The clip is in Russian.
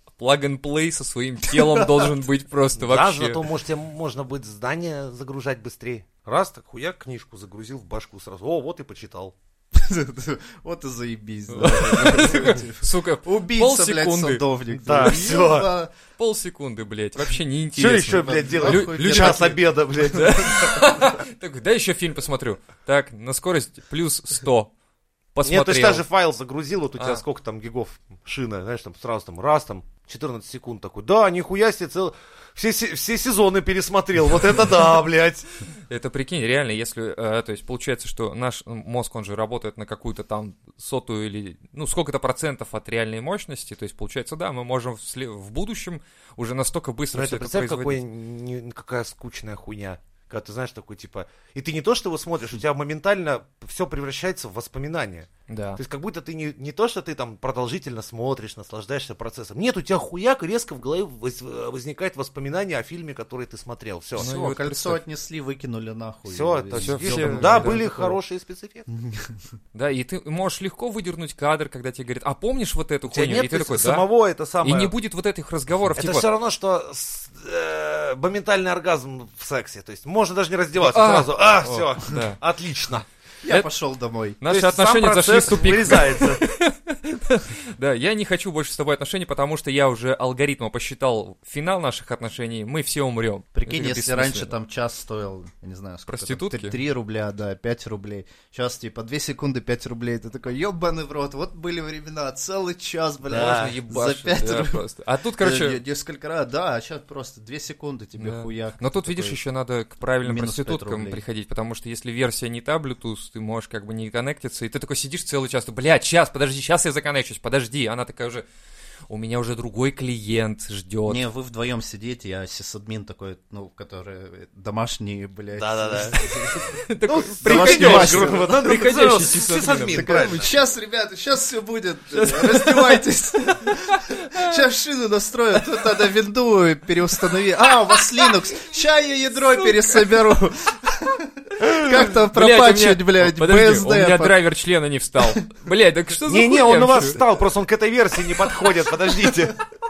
plug and play со своим телом должен быть просто Да, вообще. зато можете, можно будет здание загружать быстрее. Раз, так хуяк книжку загрузил в башку сразу. О, вот и почитал. Вот и заебись. да. Сука, Убийца, блядь, Полсекунды. садовник. Да, Ёба. всё. полсекунды, блядь, вообще Что неинтересно. еще, блядь, делать? Лю- люди Час обеда, блядь. Так, да еще фильм посмотрю. Так, на скорость плюс 100. Посмотрел. Нет, ты же даже файл загрузил, вот у тебя А. сколько там гигов шина, знаешь, там сразу там раз, там 14 секунд такой. Да, нихуя себе, цел... все, се- все сезоны пересмотрел, вот это да, блядь. Это прикинь, реально, если, э, то есть получается, что наш э, мозг, он же работает на какую-то там сотую или, ну, сколько-то процентов от реальной мощности, то есть получается, да, мы можем в, сле- в будущем уже настолько быстро Ну, все это это представь, какой, производить. не- какая скучная хуйня. Когда ты знаешь такой, типа... И ты не то, что его смотришь, у тебя моментально все превращается в воспоминания. Да. То есть как будто ты не, не то, что ты там продолжительно смотришь, наслаждаешься процессом. Нет, у тебя хуяк и резко в голове воз- возникает воспоминание о фильме, который ты смотрел. Все. Ну, Всё, и вот кольцо представь. отнесли, выкинули нахуй. Все, И- это всё, сидишь, всё, Ну, да, да, были такое. хорошие спецэффекты. Да, и ты можешь легко выдернуть кадр, когда тебе говорят, а помнишь вот эту У тебя хуйню? и нет ты такой, да. самого это И самое. не будет вот этих разговоров, это типа, все равно, что с- э, моментальный оргазм в сексе. То есть можно даже не раздеваться А. сразу. А, О, все. да. Отлично. Я Это- пошел домой. наши То есть сам отношения зашли в процесс тупик. вырезается. Да, я не хочу больше с тобой отношений, потому что я уже алгоритмом посчитал финал наших отношений, мы все умрем. Прикинь, если раньше там час стоил, я не знаю, сколько там, Проститутки? 3 рубля, да, 5 рублей. Сейчас типа 2 секунды 5 рублей. Ты такой, ебаный в рот, вот были времена, целый час, Да, бля, Можно за ебашить, 5 да, рублей. просто. А тут, Э, короче... не- Несколько раз, да, а сейчас просто 2 секунды тебе да. Ну, хуяк. Но тут, Такой, видишь, еще надо к правильным минус пять проституткам рублей. приходить, потому что если версия не та, Bluetooth, ты можешь как бы не коннектиться, и ты такой сидишь целый час, ты, бля, час, подожди, сейчас я законнечусь, подожди. Она такая уже, у меня уже другой клиент ждет. Не, вы вдвоем сидите, я сисадмин такой, ну, который домашний, блядь. Да-да-да. Такой, ну, домашний Приходишь, мастер. грубо, надо Приходящий всё- сисадмин. сисадмин, Такой, правильно. сейчас, ребята, сейчас все будет, раздевайтесь. Сейчас шину настроят, тут надо винду переустановить. А, у вас Linux, сейчас я ядро пересоберу. Как там «Блядь, у меня- пропачивать, блядь, подожди, у меня BSD. по- драйвер члена не встал. Блядь, так что за Не-не, хуйня он у вас вообще? встал, просто он к этой версии не подходит, подождите.